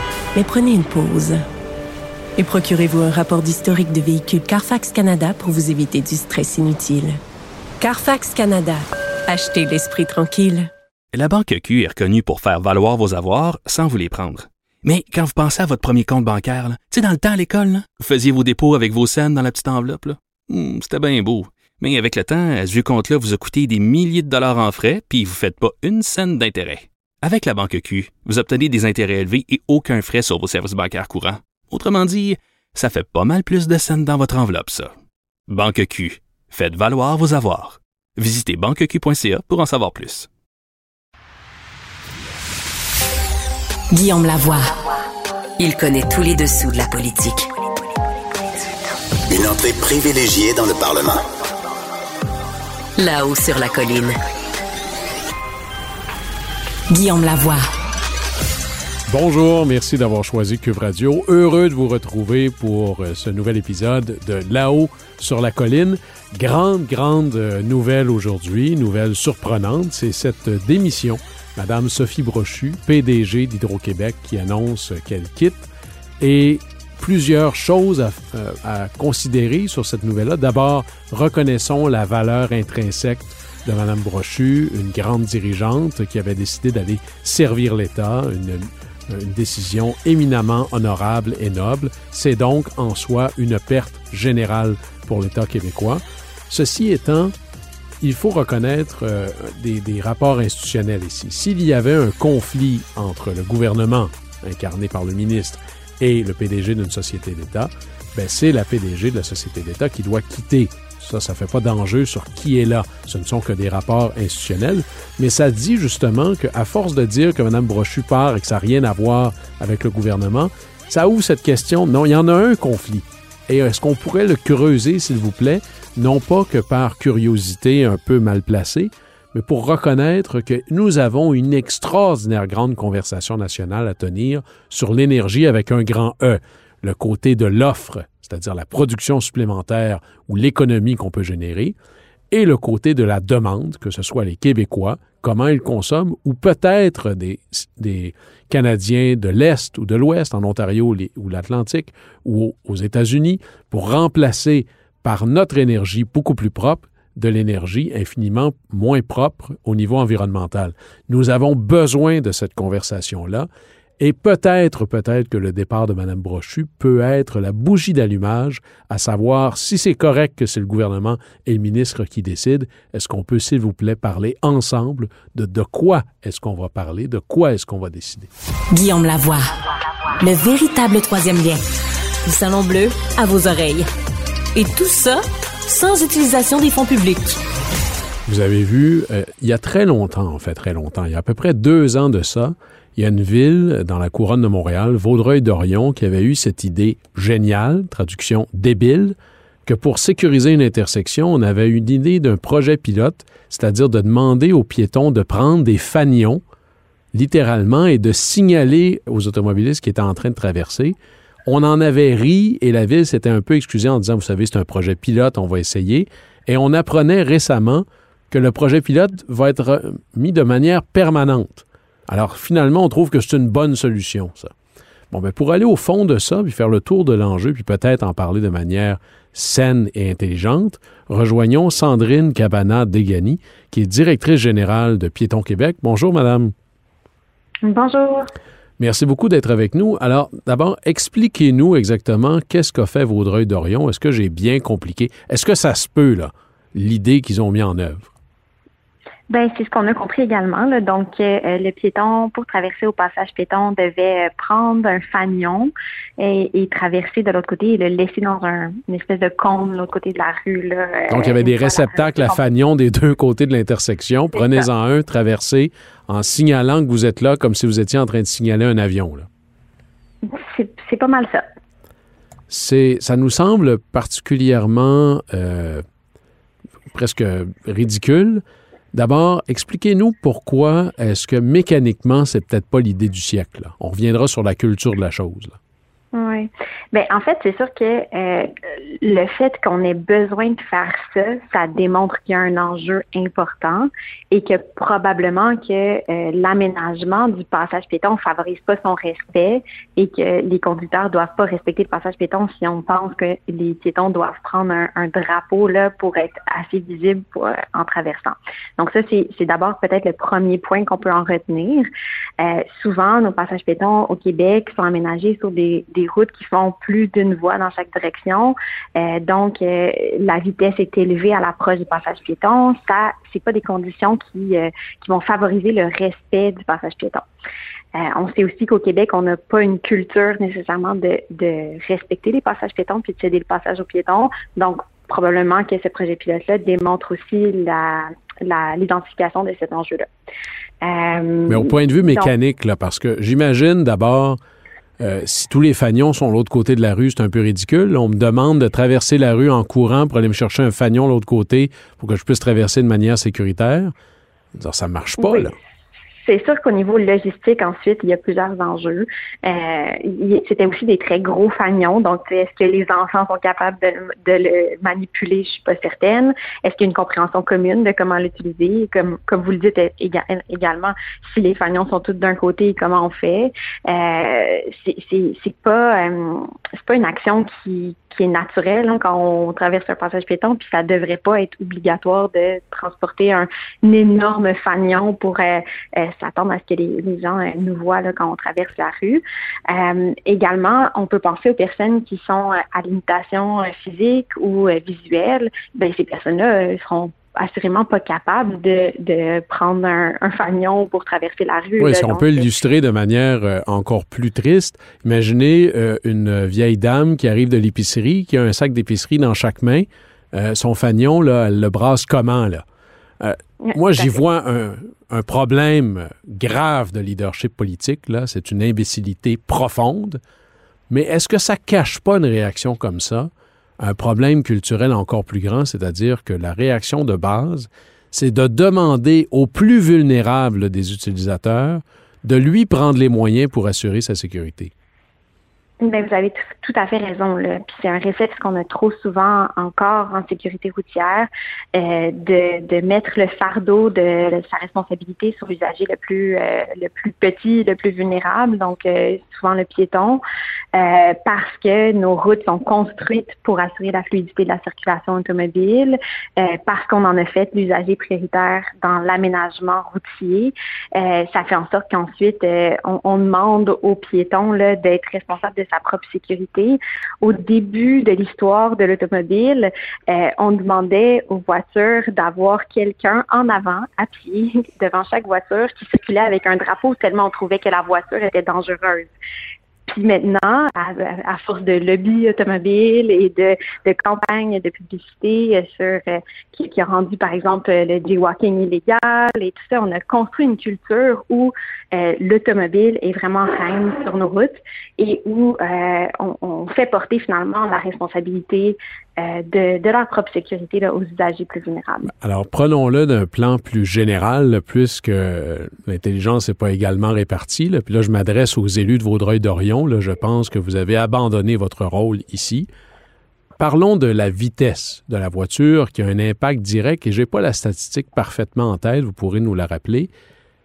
Mais prenez une pause. Et procurez-vous un rapport d'historique de véhicule Carfax Canada pour vous éviter du stress inutile. Carfax Canada. Achetez l'esprit tranquille. La Banque Q est reconnue pour faire valoir vos avoirs sans vous les prendre. Mais quand vous pensez à votre premier compte bancaire, tu sais, dans le temps à l'école, vous faisiez vos dépôts avec vos scènes dans la petite enveloppe. Hmm, C'était bien beau. Mais avec le temps, ce vieux compte-là vous a coûté des milliers de dollars en frais, puis vous ne faites pas une scène d'intérêt. Avec la Banque Q, vous obtenez des intérêts élevés et aucun frais sur vos services bancaires courants. Autrement dit, ça fait pas mal plus de scènes dans votre enveloppe, ça. Banque Q. Faites valoir vos avoirs. Visitez banqueq.ca pour en savoir plus. Guillaume Lavoie. Il connaît tous les dessous de la politique. Une entrée privilégiée dans le Parlement. Là-haut sur la colline. Guillaume Lavoie. Bonjour, merci d'avoir choisi Cube Radio. Heureux de vous retrouver pour euh, ce nouvel épisode de Là-haut sur la colline. Grande, grande euh, nouvelle aujourd'hui, nouvelle surprenante, c'est cette démission. Madame Sophie Brochu, PDG d'Hydro-Québec, qui annonce qu'elle quitte. Et plusieurs choses à, euh, à considérer sur cette nouvelle-là. D'abord, reconnaissons la valeur intrinsèque de Madame Brochu, une grande dirigeante qui avait décidé d'aller servir l'État, une, décision éminemment honorable et noble. C'est donc en soi une perte générale pour l'État québécois. Ceci étant, il faut reconnaître euh, des, rapports institutionnels ici. S'il y avait un conflit entre le gouvernement, incarné par le ministre, et le PDG d'une société d'État, ben c'est la PDG de la société d'État qui doit quitter. Ça, ça fait pas d'enjeu sur qui est là. Ce ne sont que des rapports institutionnels, mais ça dit justement qu'à force de dire que Mme Brochu part et que ça n'a rien à voir avec le gouvernement, ça ouvre cette question. Non, il y en a un conflit. Et est-ce qu'on pourrait le creuser, s'il vous plaît, non pas que par curiosité un peu mal placée, mais pour reconnaître que nous avons une extraordinaire grande conversation nationale à tenir sur l'énergie avec un grand E, le côté de l'offre, c'est-à-dire la production supplémentaire ou l'économie qu'on peut générer, et le côté de la demande, que ce soit les Québécois, comment ils consomment, ou peut-être des, des Canadiens de l'Est ou de l'Ouest, en Ontario ou l'Atlantique, ou aux États-Unis, pour remplacer par notre énergie beaucoup plus propre de l'énergie infiniment moins propre au niveau environnemental. Nous avons besoin de cette conversation-là et peut-être, peut-être que le départ de Mme Brochu peut être la bougie d'allumage, à savoir si c'est correct que c'est le gouvernement et le ministre qui décident. Est-ce qu'on peut, s'il vous plaît, parler ensemble de de quoi est-ce qu'on va parler, de quoi est-ce qu'on va décider? Guillaume Lavoie, le véritable troisième lien. Le Salon Bleu à vos oreilles. Et tout ça sans utilisation des fonds publics. Vous avez vu, euh, il y a très longtemps, en fait, très longtemps, il y a à peu près deux ans de ça, il y a une ville dans la couronne de Montréal, Vaudreuil-Dorion, qui avait eu cette idée géniale, traduction débile, que pour sécuriser une intersection, on avait eu une idée d'un projet pilote, c'est-à-dire de demander aux piétons de prendre des fanions, littéralement, et de signaler aux automobilistes qui étaient en train de traverser. On en avait ri et la ville s'était un peu excusée en disant, vous savez, c'est un projet pilote, on va essayer. Et on apprenait récemment que le projet pilote va être mis de manière permanente. Alors finalement, on trouve que c'est une bonne solution, ça. Bon, ben pour aller au fond de ça, puis faire le tour de l'enjeu, puis peut-être en parler de manière saine et intelligente, rejoignons Sandrine Cabana-Degani, qui est directrice générale de Piéton Québec. Bonjour, madame. Bonjour. Merci beaucoup d'être avec nous. Alors, d'abord, expliquez-nous exactement qu'est-ce qu'a fait Vaudreuil-Dorion. Est-ce que j'ai bien compliqué? Est-ce que ça se peut, là, l'idée qu'ils ont mis en œuvre? Ben, c'est ce qu'on a compris également. Là. Donc, euh, le piéton, pour traverser au passage piéton, devait prendre un fanion et, et traverser de l'autre côté et le laisser dans un, une espèce de cône de l'autre côté de la rue. Là, Donc, il y avait des réceptacles à fanion des deux côtés de l'intersection. Prenez-en un, traversez en signalant que vous êtes là comme si vous étiez en train de signaler un avion. C'est pas mal ça. C'est, ça nous semble particulièrement euh, presque ridicule. D'abord, expliquez-nous pourquoi est-ce que mécaniquement, c'est peut-être pas l'idée du siècle. On reviendra sur la culture de la chose. Là. Oui. Ben en fait, c'est sûr que euh, le fait qu'on ait besoin de faire ça, ça démontre qu'il y a un enjeu important et que probablement que euh, l'aménagement du passage piéton favorise pas son respect et que les conducteurs doivent pas respecter le passage piéton si on pense que les piétons doivent prendre un, drapeau là pour être assez visibles pour, euh, en traversant. Donc ça, c'est d'abord peut-être le premier point qu'on peut en retenir. souvent, nos passages piétons au Québec sont aménagés sur des des routes qui font plus d'une voie dans chaque direction. Euh, donc, euh, la vitesse est élevée à l'approche du passage piéton. Ça, c'est pas des conditions qui, euh, qui vont favoriser le respect du passage piéton. on sait aussi qu'au Québec, on n'a pas une culture nécessairement de, de respecter les passages piétons puis de céder le passage aux piétons. Donc, probablement que ce projet pilote-là démontre aussi la, l'identification de cet enjeu-là. Mais au point de vue mécanique, là, parce que j'imagine d'abord euh, si tous les fanions sont de l'autre côté de la rue, c'est un peu ridicule. On me demande de traverser la rue en courant pour aller me chercher un fanion de l'autre côté pour que je puisse traverser de manière sécuritaire. Ça ne marche pas, là. C'est sûr qu'au niveau logistique, ensuite, il y a plusieurs enjeux. Euh, C'était aussi des très gros fanions. Donc, est-ce que les enfants sont capables de, le manipuler? Je suis pas certaine. Est-ce qu'il y a une compréhension commune de comment l'utiliser? Comme, comme vous le dites également, si les fanions sont tous d'un côté, comment on fait? Euh, c'est pas, euh, pas une action qui, qui est naturel hein, quand on traverse un passage piéton, puis ça devrait pas être obligatoire de transporter un, énorme fanion pour euh, euh, s'attendre à ce que les, gens euh, nous voient là, quand on traverse la rue. également, on peut penser aux personnes qui sont à limitation physique ou visuelle. Ben, ces personnes-là seront assurément pas capable de, de prendre un, un, fanion pour traverser la rue. Oui, si on peut euh, l'illustrer de manière euh, encore plus triste, imaginez euh, une vieille dame qui arrive de l'épicerie, qui a un sac d'épicerie dans chaque main. son fanion, là, elle le brasse comment, là? moi, j'y vois un, un, problème grave de leadership politique, là. C'est une imbécilité profonde. Mais est-ce que ça cache pas une réaction comme ça? Un problème culturel encore plus grand, c'est-à-dire que la réaction de base, c'est de demander aux plus vulnérables des utilisateurs de lui prendre les moyens pour assurer sa sécurité. Ben, vous avez tout, à fait raison. Là. Puis c'est un réflexe qu'on a trop souvent encore en sécurité routière, euh, de, de mettre le fardeau de, sa responsabilité sur l'usager le plus euh, le plus petit, le plus vulnérable, donc euh, souvent le piéton, parce que nos routes sont construites pour assurer la fluidité de la circulation automobile, parce qu'on en a fait l'usager prioritaire dans l'aménagement routier. ça fait en sorte qu'ensuite on, on, demande aux piétons d'être responsables de sa propre sécurité. Au début de l'histoire de l'automobile, euh, on demandait aux voitures d'avoir quelqu'un en avant, à pied, devant chaque voiture, qui circulait avec un drapeau tellement on trouvait que la voiture était dangereuse. Puis maintenant, à, force de lobby automobile et de, de campagne de publicité euh, sur euh, qui, qui, a rendu par exemple le jaywalking illégal et tout ça, on a construit une culture où euh, l'automobile est vraiment reine sur nos routes et où on, on, fait porter finalement la responsabilité de, de, leur propre sécurité aux usagers plus vulnérables. Alors prenons-le d'un plan plus général, puisque l'intelligence n'est pas également répartie. Là. Puis là, je m'adresse aux élus de Vaudreuil-Dorion je pense que vous avez abandonné votre rôle ici. Parlons de la vitesse de la voiture qui a un impact direct, et je n'ai pas la statistique parfaitement en tête, vous pourrez nous la rappeler.